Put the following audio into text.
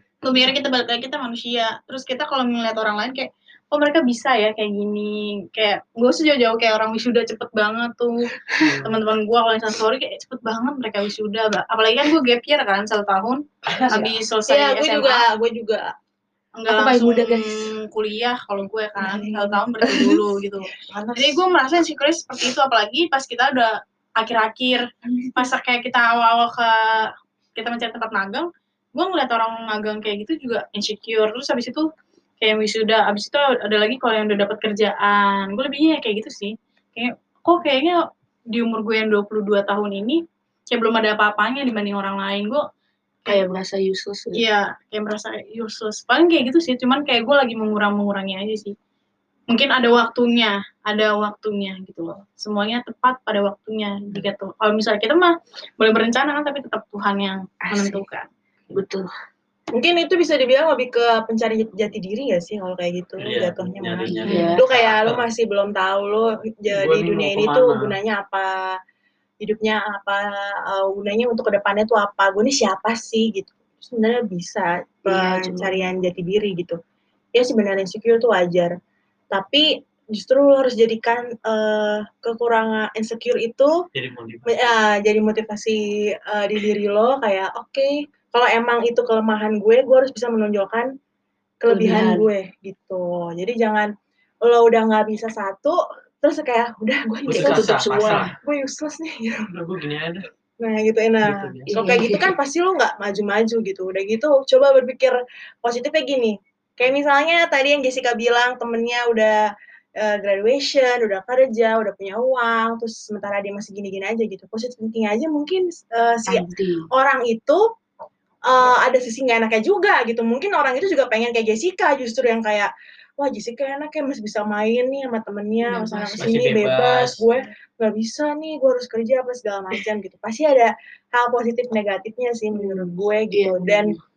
Tuh biar kita balik lagi kita manusia. Terus kita kalau ngeliat orang lain kayak oh mereka bisa ya kayak gini. Kayak gue sih jauh-jauh kayak orang wisuda cepet banget tuh. Teman-teman gue kalau misalnya story kayak cepet banget mereka wisuda. Apalagi kan gue gap year kan satu tahun. Habis selesai Iya, gue SMA juga, gue juga. enggak Aku langsung muda, guys. kuliah kalau gue kan. Hmm. satu tahun berarti dulu gitu. Jadi gue merasa insecure seperti itu. Apalagi pas kita udah akhir-akhir masa kayak kita awal-awal ke kita mencari tempat magang gue ngeliat orang magang kayak gitu juga insecure. Terus habis itu kayak wisuda abis itu ada lagi kalau yang udah dapat kerjaan gue lebihnya kayak gitu sih kayak kok kayaknya di umur gue yang 22 tahun ini kayak belum ada apa-apanya dibanding orang lain gue kayak merasa useless gitu. Iya, kayak merasa useless. Paling kayak gitu sih, cuman kayak gue lagi mengurang-mengurangi aja sih. Mungkin ada waktunya, ada waktunya gitu loh. Semuanya tepat pada waktunya. Jika tuh, kalau misalnya kita mah boleh berencana kan, tapi tetap Tuhan yang Asik. menentukan. betul Mungkin itu bisa dibilang lebih ke pencari jati diri ya sih kalau kayak gitu Iya, jatuhnya nyari- mah. nyari. Iya. Lu kayak lu masih belum tahu lu jadi Gua dunia ini tuh gunanya apa hidupnya apa uh, gunanya untuk ke depannya tuh apa gue ini siapa sih gitu sebenarnya bisa Iya, cuma- pencarian jati diri gitu ya sebenarnya insecure tuh wajar tapi justru lu harus jadikan uh, kekurangan insecure itu jadi motivasi ya, jadi motivasi uh, di diri lo kayak oke kalau emang itu kelemahan gue gue harus bisa menonjolkan kelebihan Kelebihan. gue gitu. Jadi jangan lo udah nggak bisa satu terus kayak udah gue useless tutup semua. gue useless nih gitu. udah gue gini aja. Nah gitu nah Gitu, kalau kayak gitu kan pasti lo nggak maju-maju gitu. Udah gitu coba berpikir positifnya gini. Kayak misalnya tadi yang Jessica bilang temennya udah uh, graduation udah kerja udah punya uang terus sementara dia masih gini-gini aja gitu. Positive thinking aja mungkin uh, si nanti orang itu uh, ada sisi nggak enaknya juga gitu. Mungkin orang itu juga pengen kayak Jessica justru yang kayak wah Jessica enak ya masih bisa main nih sama temennya, Bebas. sama Masih sini bebas. bebas. Gue nggak bisa nih, gue harus kerja apa segala macam gitu. Pasti ada hal positif negatifnya sih menurut gue gitu. Iya, Dan